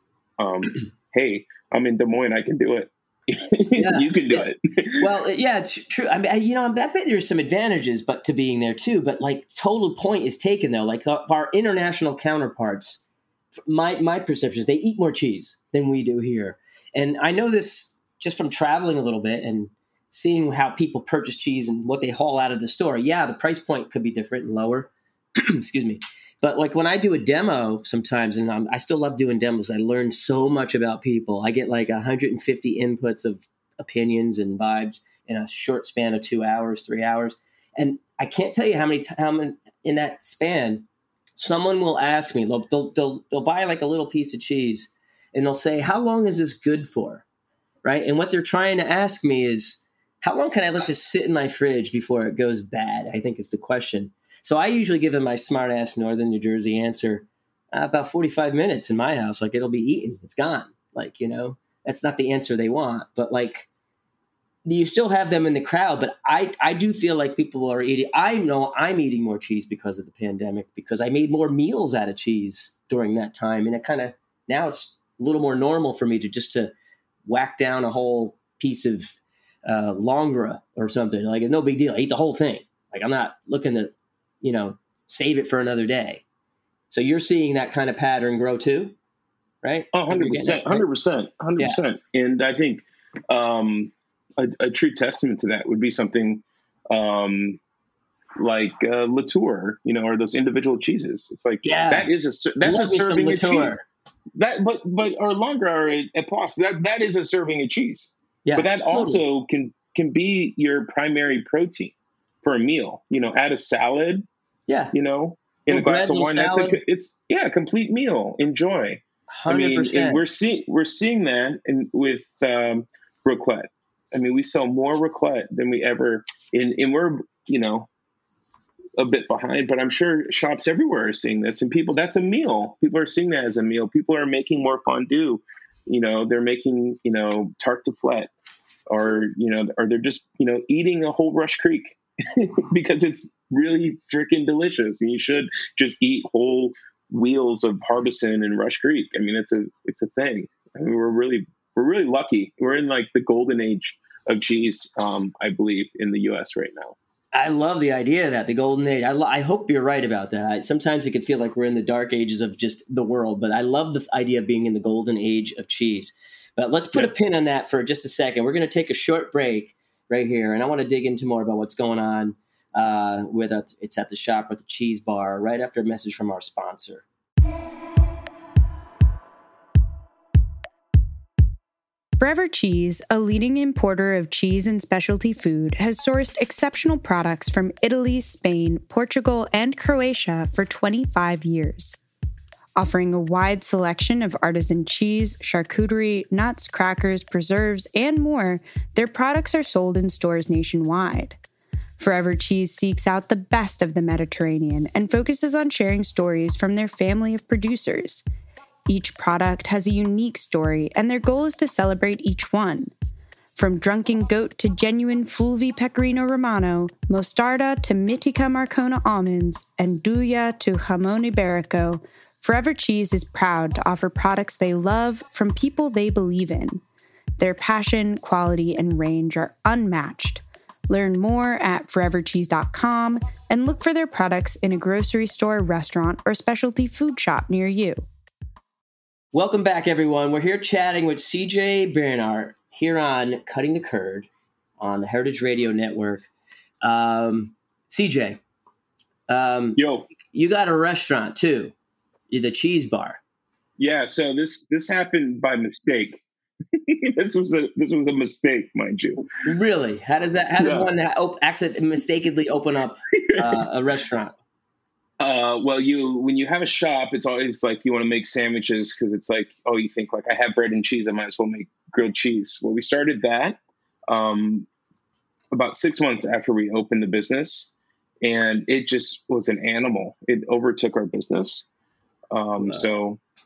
um, hey, I'm in Des Moines, I can do it. you can do yeah. it. well, yeah, it's true. I mean, you know, I bet there's some advantages, but to being there too. But like, total point is taken though. Like uh, our international counterparts, my my perception is they eat more cheese than we do here, and I know this just from traveling a little bit and seeing how people purchase cheese and what they haul out of the store. Yeah, the price point could be different and lower. Excuse me. But like when I do a demo sometimes, and I'm, I still love doing demos, I learn so much about people. I get like 150 inputs of opinions and vibes in a short span of two hours, three hours, and I can't tell you how many times in that span, someone will ask me. They'll, they'll they'll they'll buy like a little piece of cheese, and they'll say, "How long is this good for?" Right, and what they're trying to ask me is, "How long can I let this sit in my fridge before it goes bad?" I think is the question. So I usually give him my smart ass Northern New Jersey answer uh, about 45 minutes in my house. Like it'll be eaten, it's gone. Like, you know, that's not the answer they want. But like, you still have them in the crowd. But I I do feel like people are eating. I know I'm eating more cheese because of the pandemic because I made more meals out of cheese during that time, and it kind of now it's a little more normal for me to just to whack down a whole piece of uh, Langres or something. Like it's no big deal. I eat the whole thing. Like I'm not looking to, you know, save it for another day. So you're seeing that kind of pattern grow too, right? Oh, 100%, 100%, 100%. And I think um, a, a, true testament to that would be something um, like uh, La Tur, you know, or those individual cheeses. It's like, yeah. that is a, that's a serving of cheese. That, but, but, or Langres or Epoisses, that, that is a serving of cheese. Yeah, but that totally. also can, can be your primary protein for a meal, you know, add a salad. Yeah. You know, in a glass of wine. That's a, it's yeah, a complete meal. Enjoy. Hundred percent. We're seeing we're seeing that in, with um, raclette. I mean, we sell more raclette than we ever in, and we're you know a bit behind, but I'm sure shops everywhere are seeing this, and people that's a meal. People are seeing that as a meal. People are making more fondue. You know, they're making you know tartiflette or you know, or they're just you know eating a whole Rush Creek because it's really freaking delicious. And you should just eat whole wheels of Harbison and Rush Creek. I mean, it's a it's a thing. I mean, we're really we're really lucky. We're in like the golden age of cheese, um, I believe, in the U.S. right now. I love the idea of that the golden age. I, I hope you're right about that. I, sometimes it can feel like we're in the dark ages of just the world, but I love the idea of being in the golden age of cheese. But let's put yeah. a pin on that for just a second. We're going to take a short break right here, and I want to dig into more about what's going on uh, with a, it's at the shop with the cheese bar right after a message from our sponsor. Forever Cheese, a leading importer of cheese and specialty food, has sourced exceptional products from Italy, Spain, Portugal, and Croatia for 25 years. Offering a wide selection of artisan cheese, charcuterie, nuts, crackers, preserves, and more, their products are sold in stores nationwide. Forever Cheese seeks out the best of the Mediterranean and focuses on sharing stories from their family of producers. Each product has a unique story, and their goal is to celebrate each one. From drunken goat to genuine Fulvi Pecorino Romano, Mostarda to Mitica Marcona almonds, 'Nduja to Jamon Iberico, Forever Cheese is proud to offer products they love from people they believe in. Their passion, quality, and range are unmatched Learn more at forevercheese.com and look for their products in a grocery store, restaurant, or specialty food shop near you. Welcome back, everyone. We're here chatting with CJ Bernard here on Cutting the Curd on the Heritage Radio Network. Um, CJ, um, yo, you got a restaurant too, the Cheese Bar. Yeah, so this this happened by mistake. this was a this was a mistake, mind you. Really? How does that? How does yeah. one op- accident mistakenly open up uh, a restaurant? Uh, well, you when you have a shop, it's always like you want to make sandwiches because it's like, oh, you think like I have bread and cheese, I might as well make grilled cheese. Well, we started that um, about six months after we opened the business, and it just was an animal. It overtook our business. Um, wow. So